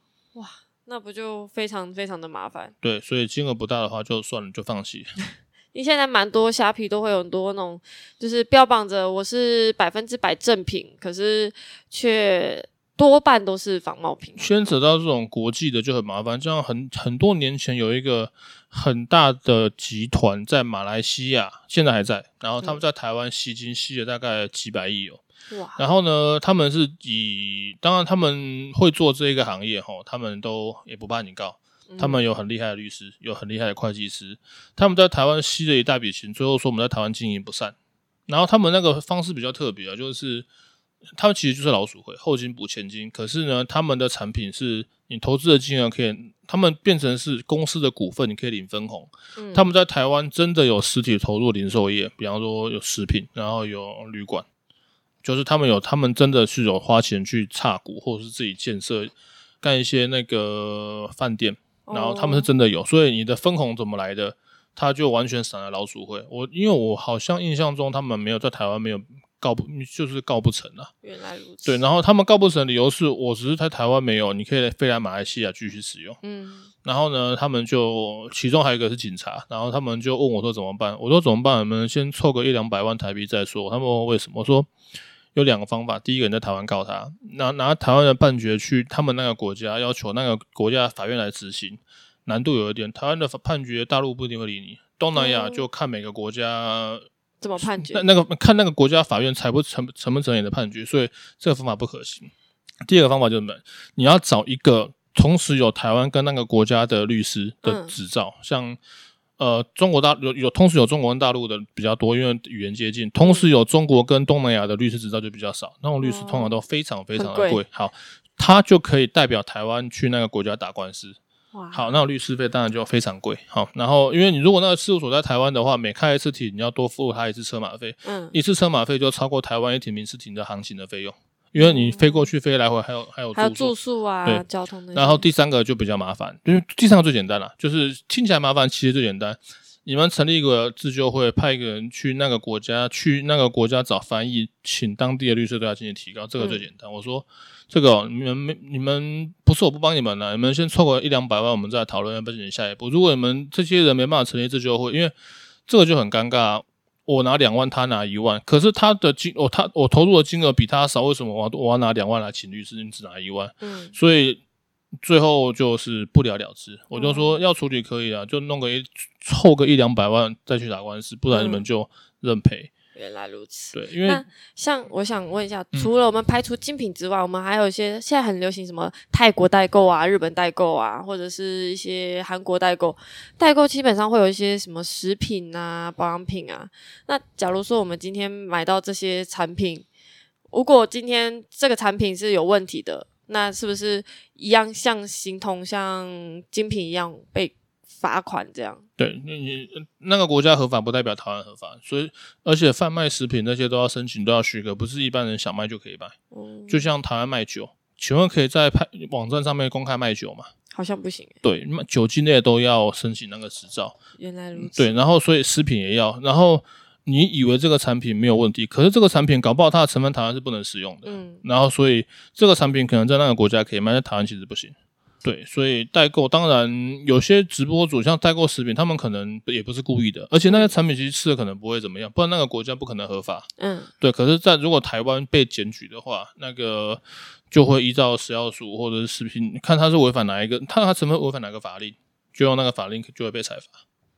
哇，那不就非常非常的麻烦？对，所以金额不大的话就算了，就放弃。你现在蛮多虾皮都会有很多那种，就是标榜着我是百分之百正品，可是却。多半都是仿冒品，牵扯到这种国际的就很麻烦。这样很很多年前有一个很大的集团在马来西亚，现在还在，然后他们在台湾吸金吸了大概几百亿哦。哇！然后呢，他们是以当然他们会做这一个行业吼，他们都也不怕你告，他们有很厉害的律师，有很厉害的会计师，他们在台湾吸了一大笔钱，最后说我们在台湾经营不善。然后他们那个方式比较特别啊，就是。他们其实就是老鼠会，后金补前金。可是呢，他们的产品是你投资的金额可以，他们变成是公司的股份，你可以领分红。嗯、他们在台湾真的有实体投入零售业，比方说有食品，然后有旅馆，就是他们有，他们真的是有花钱去插股，或者是自己建设干一些那个饭店，然后他们是真的有。所以你的分红怎么来的？他就完全散了老鼠会。我因为我好像印象中他们没有在台湾没有。告不就是告不成啊？原来如此。对，然后他们告不成的理由是我只是在台湾没有，你可以飞来马来西亚继续使用。嗯。然后呢，他们就其中还有一个是警察，然后他们就问我说怎么办？我说怎么办？我们先凑个一两百万台币再说。他们问我为什么？我说有两个方法。第一个，你在台湾告他，拿拿台湾的判决去他们那个国家要求那个国家法院来执行，难度有一点。台湾的判决大陆不一定会理你，东南亚就看每个国家。怎么判决？那那个看那个国家法院裁不成成不成立的判决，所以这个方法不可行。第二个方法就是什么，你要找一个同时有台湾跟那个国家的律师的执照，像呃中国大有有同时有中国跟大陆的比较多，因为语言接近，同时有中国跟东南亚的律师执照就比较少，那种律师通常都非常非常的贵。好，他就可以代表台湾去那个国家打官司。哇好，那律师费当然就非常贵。好，然后因为你如果那个事务所在台湾的话，每开一次庭你要多付他一次车马费，嗯，一次车马费就超过台湾一庭民事庭的行情的费用。因为你飞过去飞来回还有还有还有住宿啊，对交通的。然后第三个就比较麻烦，因为第三个最简单了，就是听起来麻烦，其实最简单。你们成立一个自救会，派一个人去那个国家，去那个国家找翻译，请当地的律师对他进行提高，这个最简单。嗯、我说这个、哦、你们没你们不是我不帮你们了，你们先凑个一两百万，我们再来讨论要不要进行下一步。如果你们这些人没办法成立自救会，因为这个就很尴尬。我拿两万，他拿一万，可是他的金，我、哦、他我投入的金额比他少，为什么我我要拿两万来请律师，你只拿一万？嗯，所以最后就是不了了之。我就说要处理可以啊，就弄个一凑个一两百万再去打官司，不然你们就认赔。嗯原来如此，对，因为像我想问一下，除了我们排除精品之外，嗯、我们还有一些现在很流行什么泰国代购啊、日本代购啊，或者是一些韩国代购。代购基本上会有一些什么食品啊、保养品啊。那假如说我们今天买到这些产品，如果今天这个产品是有问题的，那是不是一样像形同像精品一样被？罚款这样，对，那你那个国家合法不代表台湾合法，所以而且贩卖食品那些都要申请，都要许可，不是一般人想卖就可以卖。嗯，就像台湾卖酒，请问可以在拍网站上面公开卖酒吗？好像不行。对，酒精类都要申请那个执照。原来如此。对，然后所以食品也要，然后你以为这个产品没有问题，可是这个产品搞不好它的成分台湾是不能使用的。嗯，然后所以这个产品可能在那个国家可以卖，在台湾其实不行。对，所以代购当然有些直播主像代购食品，他们可能也不是故意的，而且那些产品其实吃的可能不会怎么样，不然那个国家不可能合法。嗯，对。可是，在如果台湾被检举的话，那个就会依照食药署或者是食品，看他是违反哪一个，看他成分违反哪个法令，就用那个法令就会被裁罚。